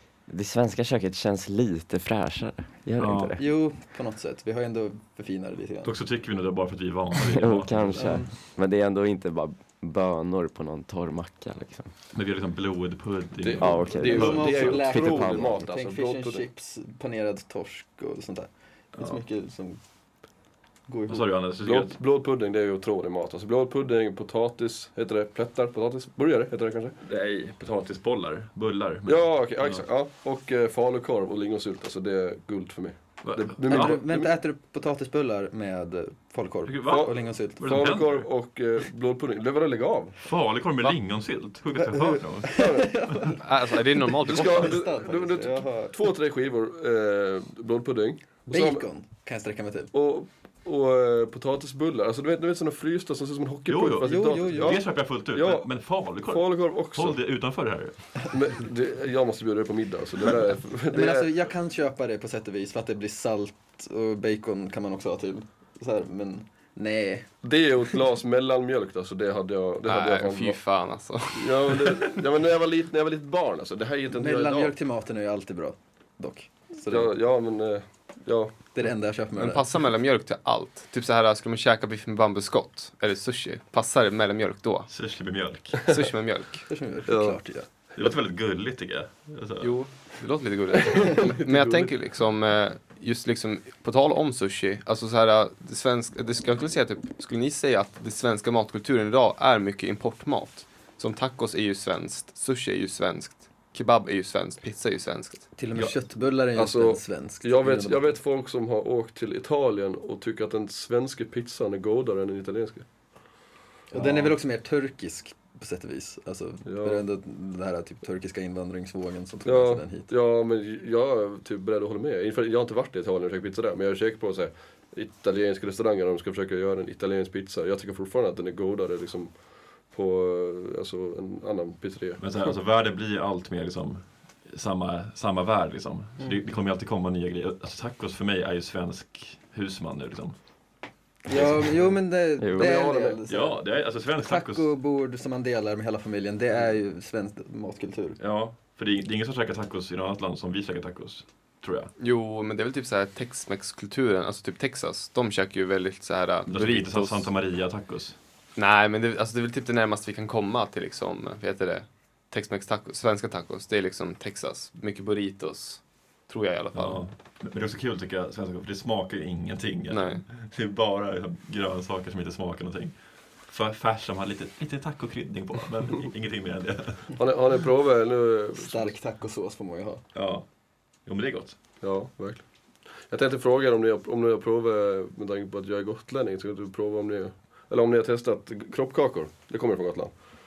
Det svenska köket känns lite fräschare. Gör det Ja. inte det? Jo, på något sätt. Vi har ju ändå förfinat det lite grann. Dock så tycker vi nog det bara för att vi är vana vid Jo, maten. Mm. kanske. Men det är ändå inte bara bönor på någon torr macka liksom. Men vi har liksom blodpudding. Det- Ja, okej. Det är ju Hummer det är ju och fläsk. otrolig Pyttipanna. mat alltså. Tänk fish and blodpudding. chips, panerad torsk och sånt där. Det finns Ja. mycket som går Vad sa ihop. du Anders? Du tycker Blod, att blodpudding det är ju otrolig mat. Alltså blodpudding, potatis, heter det plättar? Potatis? Burgare heter det kanske? nej, potatisbollar, bullar. men- Ja, okej, ja, exakt. Ja. Och eh, falukorv och lingonsylt, alltså det är guld för mig. Va- Det- det- Ja. Äter du, Ja. vänta, äter du potatisbullar med eh, falukorv? Va? Och lingonsylt? Vad är det som Falukorv händer? och eh, blodpudding, det var det lägg av! Falukorv med lingonsylt? Sjukaste jag hört någon. Alltså, är det normalt Du gott? ska, du, Testad du, du, faktiskt, jag har- två, tre skivor eh, blodpudding. Och så har- Bacon kan jag sträcka mig till. Och, och eh, potatisbullar, alltså du vet, du vet sådana frysta som ser ut som en Jo, jo. hockeypuck fast i Jo, jo, potatis. jo. Det Ja, köper jag fullt ut. Ja. Men, men falukorv? falukorv också. Håll det utanför det här. Men det, jag måste bjuda dig på middag alltså. Det där är, Nej, det men är, alltså, jag kan köpa det på sätt och vis för att det blir salt och bacon kan man också ha till. Så här, men Nej. Det och ett glas mellanmjölk alltså, det hade jag... Det hade Nej, jag fy fan alltså. ja, men det, ja, men när jag var litet, när jag var litet barn alltså. Det här är ju inte en Mellanmjölk till maten är ju alltid bra. Dock. Så det, Ja, ja, men... eh, Ja, det är det enda jag köper med Men det. passar mellanmjölk till allt? Typ så här, skulle man käka biff med bambuskott eller sushi, passar det mellanmjölk då? Sushi med mjölk. Sushi med mjölk? Det känner jag Ja. klart ja. Det låter väldigt gulligt tycker jag. Alltså, Jo, det låter lite gulligt. Men jag tänker liksom, eh, just liksom, på tal om sushi, alltså så här, eh, det svenska, det skulle, jag skulle, säga, typ, skulle ni säga att den svenska matkulturen idag är mycket importmat? Som tacos är ju svenskt, sushi är ju svenskt, kebab är ju svenskt, pizza är ju svenskt. Till och med Ja. köttbullar är ju Alltså, alltså, svenskt. jag vet, jag vet folk som har åkt till Italien och tycker att den svenska pizzan är godare än den italienska. Och den är väl också mer turkisk på sätt och vis. Alltså, Ja. det är ändå den här typ, turkiska invandringsvågen som tog med sig Ja, alltså, den hit. ja, men jag är typ beredd att hålla med. Inför- Jag har inte varit i Italien och käkat pizza där, men jag är säker på så här, italienska restauranger de ska försöka göra en italiensk pizza. Jag tycker fortfarande att den är godare liksom, på eh, alltså, en annan pizzeria. Men så här, alltså, världen blir ju allt mer liksom, samma, samma värld. Liksom. Så Mm. Det, det kommer ju alltid komma nya grejer. Alltså, tacos för mig är ju svensk husman nu. Liksom. Ja, men- jo men det, Jo. det Jag är håller det. med. Så- Ja, det är, alltså svensk tacos. Tacobord som man delar med hela familjen, det är ju svensk matkultur. Ja, för det är, det är ingen som käkar tacos i något annat land som vi käkar tacos. Tror jag. Jo, men det är väl typ så här tex-mex-kulturen, alltså typ Texas, de käkar ju väldigt så här eh, Alltså, Det är inte så burritos. Santa Maria tacos. Nej, men det, alltså, det är väl typ det närmaste vi kan komma till liksom, vad heter det? Tex-mex tacos, svenska tacos, det är liksom Texas, mycket burritos. Tror jag i alla fall. Ja. Men det är också kul tycker jag, svenska, för det smakar ju ingenting. egentligen. Nej. Det är bara liksom, grönsaker som inte smakar någonting. För färs som har lite, lite tacokryddning på, men i- ingenting mer än det. Har ni, har ni provat nu? Stark tacosås får man ju ha. Ja. Jo men det är gott. Ja, verkligen. Jag tänkte fråga er om ni, har- om ni har provat, med tanke på att jag är gotlänning, så kan du prova om ni, eller om ni har testat kroppkakor? Det kommer från Gotland.